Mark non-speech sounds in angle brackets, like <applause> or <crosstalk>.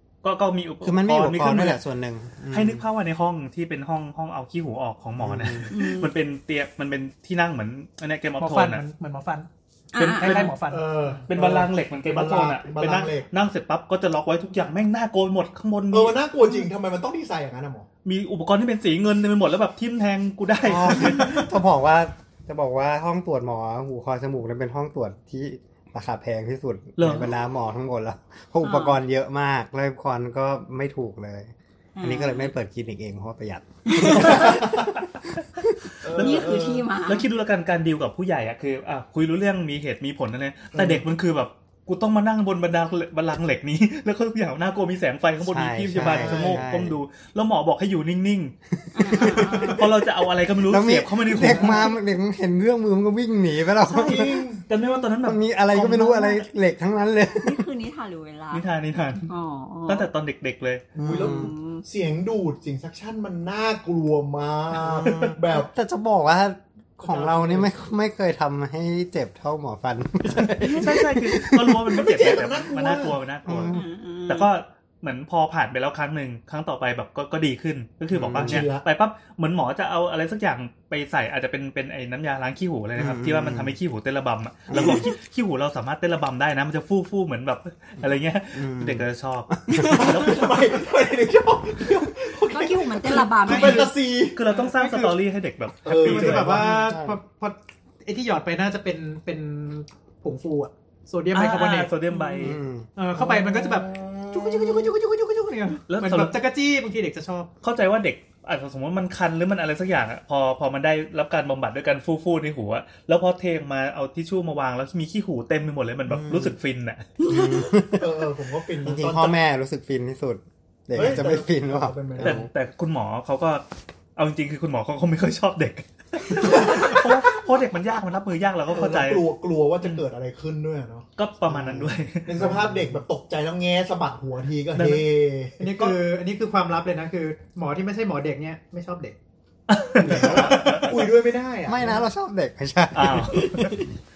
ก็ก็มีอุปกรณ์ คือมันไม่อยู่ มี ก เค อ รื่ น อง นั่นมือ แหละส่วนหนึ่งอืม ให้นึกภาพว่าในห้องที่เป็นห้องห้องเอาขี้หูออกของหมอนะ อืม มันเป็นเตียงมันเป็นที่นั่งเหมือนอันเนี้ยเกมอ หม อ อ ฟโท ฟัน นอ่ะ เหมือนหมอฟัน อ่า เป็น อ่า คล้าย ใกล้ๆหมอฟัน เออ เป็นบัลลังก์เหล็กเหมันเกมออฟโทนอ่ะ บัล ไป ลั นั่ ง ง ก์เหล็ก นั่งเสร็จปั๊บก็จะล็อกไว้ทุกอย่างแม่งน่ากลัวหมดข้างบน เอ มี อมันน่ากลัวจริงทำไมมันต้องดีไซน์อย่างนั้นอะหมอ มีอุปกรณ์ที่เป็นสีเงินเต็มไปหมดแล้วแบบทิ่มแทงกูได้ อ๋อจะบอกว่าจะบอกว่าห้องตรวจหมอหูคอจมูกนั้นเป็นห้องตรวจที่ราคาแพงที่สุด เหรอ ในบรรดาหมอทั้งหมดแล้วเพราะอุปกรณ์เยอะมากแล้วอุปกรณ์ก็ไม่ถูกเลย อันนี้ก็เลยไม่เปิดคลินิกเองเพราะว่าประหยัด นี่คือที่มา <laughs> แล้วคิดดูแล้วกันการดีลกับผู้ใหญ่อะคืออ่ะคุยรู้เรื่องมีเหตุมีผลนั่นเองแต่ อืม เด็กมันคือแบบกูต้องมานั่งบนบันไดบันลังก์เหล็กนี้ <laughs> แล้วก็ทุกอย่างน่ากลัวมีแสงไฟข้างบน ใช่ มีที่พยาบาล ใช่ ชะโงก ใช่ ก้มดู แล้วหมอบอกให้อยู่นิ่ง อ่า ๆ <laughs> เพราะเราจะเอาอะไรก็ไม่รู้ แล้วมี เสียบเข้ามาในหู เด็กมาเด็กมันเห็นเรื่องมือมันก็วิ่งหนีไปแล้ว จริง จำได้ว่าตอนนั้นแบ มั บ นมีอะไรก็ไม่รู้อะไรเหล็กทั้งนั้นเลย อ่านี่คือนิทานหรือเวลา นิทานนิทาน อ๋อ ตั้งแต่ตอนเด็กๆเลย อุ๊ยแล้ว อืม อืม เสียงดูดเสียงซักชั่นมันน่ากลัวมากแบบ แต่จะบอกว่าของเรานี่ไม่ไม่เคยทำให้เจ็บเท่าหมอฟัน ใช่ใช่คือก็รู้ว่ามันไม่เจ็บนะแต่มันน่ากลัวมันน่ากลัว อืมอืม แต่ก็ เหมือนพอผ่านไปแล้วครั้งหนึ่งครั้งต่อไปแบบก็ก็ดีขึ้น ก็คือบอกว่าเนี่ย ชินละ ไปปั๊บเหมือนหมอจะเอาอะไรสักอย่างไปใส่อาจจะเป็นเป็นไอ้น้ำยาล้างขี้หูเลยนะครับ อืม ที่ว่ามันทำให้ขี้หูเต้นระบำอะแล้วบอกขี้ขี้หูเราสามารถเต้นระบำได้นะ มันจะฟู่ฟู่เหมือนแบบอะไรเงี้ย อืม เด็กก็จะชอบ ทำไมทำไมถึงชอบ ก็คิดว่ามันเต้นระบำ คือแฟนตาซี คือเราต้องสร้างสตอรี่ให้เด็กแบบ เอ แฮ อ ป คือ ปี้ มัน ด้ว จะ ย แบบว่า ใช่ พอพอไอที่หยอดไปน่าจะเป็นเป็นผงฟูอะโซเดียมไบคาร์บอเนต โซเดียมไบ อืม เออเข้าไปมันก็จะแบบจุกจุกจุกจุกจุกจุกจุกเนี่ย แล้ว เหมัน สำหรั แบบ บจักรจี้บางทีเด็กจะชอบ เข้าใจว่าเด็กอาจจะสมมติว่ามันคันหรือมันอะไรสักอย่างอะพอพอมันได้รับการบำบัดด้วยการฟู่ๆในหัว แล้วพอเทออกมาเอาทิชชู่มาวางแล้วมีขี้หูเต็มไปหมดเลยมันแบบ อืม รู้สึกฟินอะ เออเออผมก็ฟิน จ นะ ริง ตน ๆพ่อแม่รู้สึกฟินที่สุด เด็กอาจจะไม่ฟินหรอก เป็นไปได้ แต่แต่คุณหมอเขาก็เอาจริงๆคือคุณหมอเขาก็ไม่ค่อยชอบเด็ก <laughs> เพราะว่าเพราะเด็กมันยากมันรับมือยากเราก็เข้าใจ กลัวกลัวว่าจะเกิดอะไรขึ้นด้วยอะเนาะ ก็ประมาณนั้นด้วย ในสภาพเด็กแบบตกใจแล้วแงสะบัดหัวทีก็ นั่ เฮ นมัน อันนี้คืออันนี้คือความลับเลยนะคือ หมอที่ไม่ใช่หมอเด็กเนี่ยไม่ชอบเด็ก คุยด้วยไม่ได้อะ ไม่นะเราชอบเด็กไม่ใช่ อ้าว